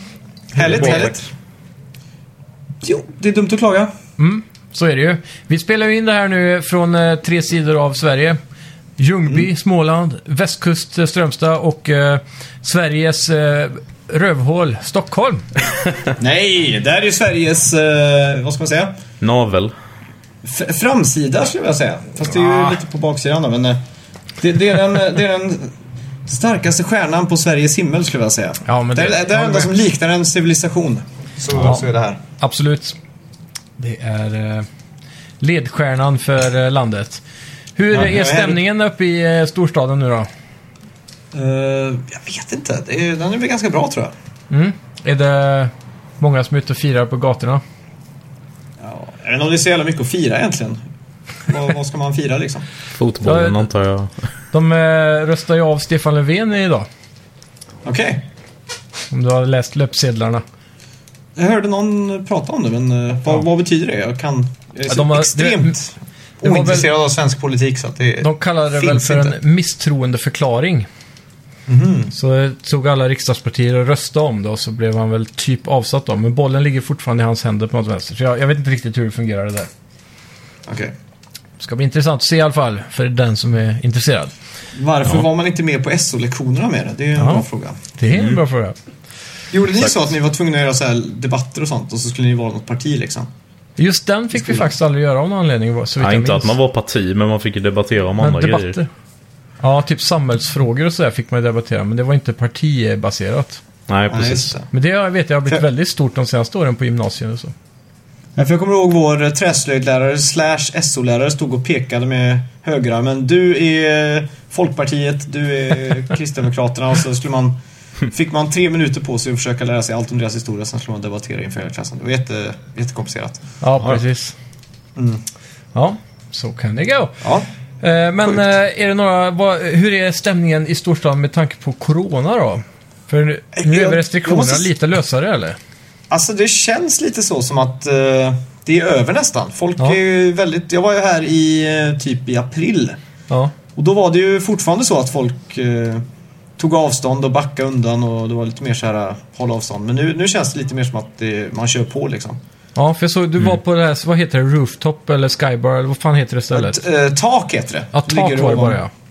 Härligt, härligt. Jo, det är dumt att klaga. Så är det ju. Vi spelar ju in det här nu från eh, tre sidor av Sverige. Ljungby, Småland, västkust, eh, Strömstad och eh, Sveriges eh, rövhål, Stockholm. Nej, det här är ju Sveriges, eh, vad ska man säga? Navel. F- framsida skulle jag vilja säga. Fast det är ju Ah. lite på baksidan då, men... eh, Det, det, är den, eh, det är den starkaste stjärnan på Sveriges himmel skulle jag vilja säga. Ja, men det, det- är det är det enda som liknar en civilisation. Så, så är det här. Absolut. Det är eh, ledstjärnan för eh, landet. Hur Ja, är jag är- stämningen uppe i eh, storstaden nu då? Eh, jag vet inte. Det är, den är väl ganska bra tror jag. Mm? Är det många som är ute och firar på gatorna? Ja, jag vet inte om det är så jävla mycket att fira egentligen. vad, vad ska man fira liksom? Fotbollen Ja, antar jag. De eh, röstar ju av Stefan Löfven idag. Okej. Om du har läst löpsedlarna. Jag hörde någon prata om det, men eh, vad, Ja. vad betyder det? Jag kan... Jag är Ja, så de har- extremt det var väl- ointresserad av svensk politik så att det... De kallade det Finns väl för inte. Mhm. en misstroendeförklaring. Så eh, tog alla riksdagspartier och röstade om det och så blev han väl typ avsatt då. Men bollen ligger fortfarande i hans händer på något vänster. Så jag, jag vet inte riktigt hur det fungerar det där. Okej. Ska bli intressant att se i alla fall för den som är intresserad. Varför var man inte med på SO-lektionerna med det? Det är ju en Ja. bra fråga. Det är en Mm. bra fråga. Gjorde ni så att ni var tvungna att göra så här debatter och sånt och så skulle ni vara något parti liksom? Just den fick vi faktiskt aldrig göra av någon anledning. Så vitt Ja, jag inte minns. att man var parti, men man fick ju debattera om Men andra debatter. grejer. Ja, typ samhällsfrågor och sådär fick man ju debattera. Men det var inte partibaserat. Nej, Ja, just precis. det. Men det har- vet jag har blivit För- väldigt stort de senaste åren på gymnasiet och så. Ja, för jag kommer ihåg vår eh, träslöjdlärare slash SO-lärare stod och pekade med högerarmen. Du är eh, Folkpartiet, du är Kristdemokraterna och så skulle man... Fick man tre minuter på sig att försöka lära sig allt om deras historia, sen skulle man debattera inför hela klassen. Det var jätte, jättekomplicerat. Ja, Ja. precis. Mm. Ja, så kan det gå. Ja. Eh, Men Sjukt. eh, är det några, vad, hur är stämningen i storstaden med tanke på corona då? För nu nu är Eh, Jag- väl restriktionerna jag måste- lite lösare eller? Alltså det känns lite så som att eh, det är över nästan. Folk Ja. är ju väldigt... Jag var ju här i eh, typ i april. Ja, Och då var det ju fortfarande så att folk eh, tog avstånd och backade undan och det var lite mer så här eh, håll avstånd. Men nu, nu känns det lite mer som att det, man kör på liksom. ja för jag såg, du Mm. var på det här, vad heter det, Rooftop eller Skybar eller vad fan heter det stället? Ett, eh, tak heter det. Ja, Det tak ligger var det ovan- bara ja.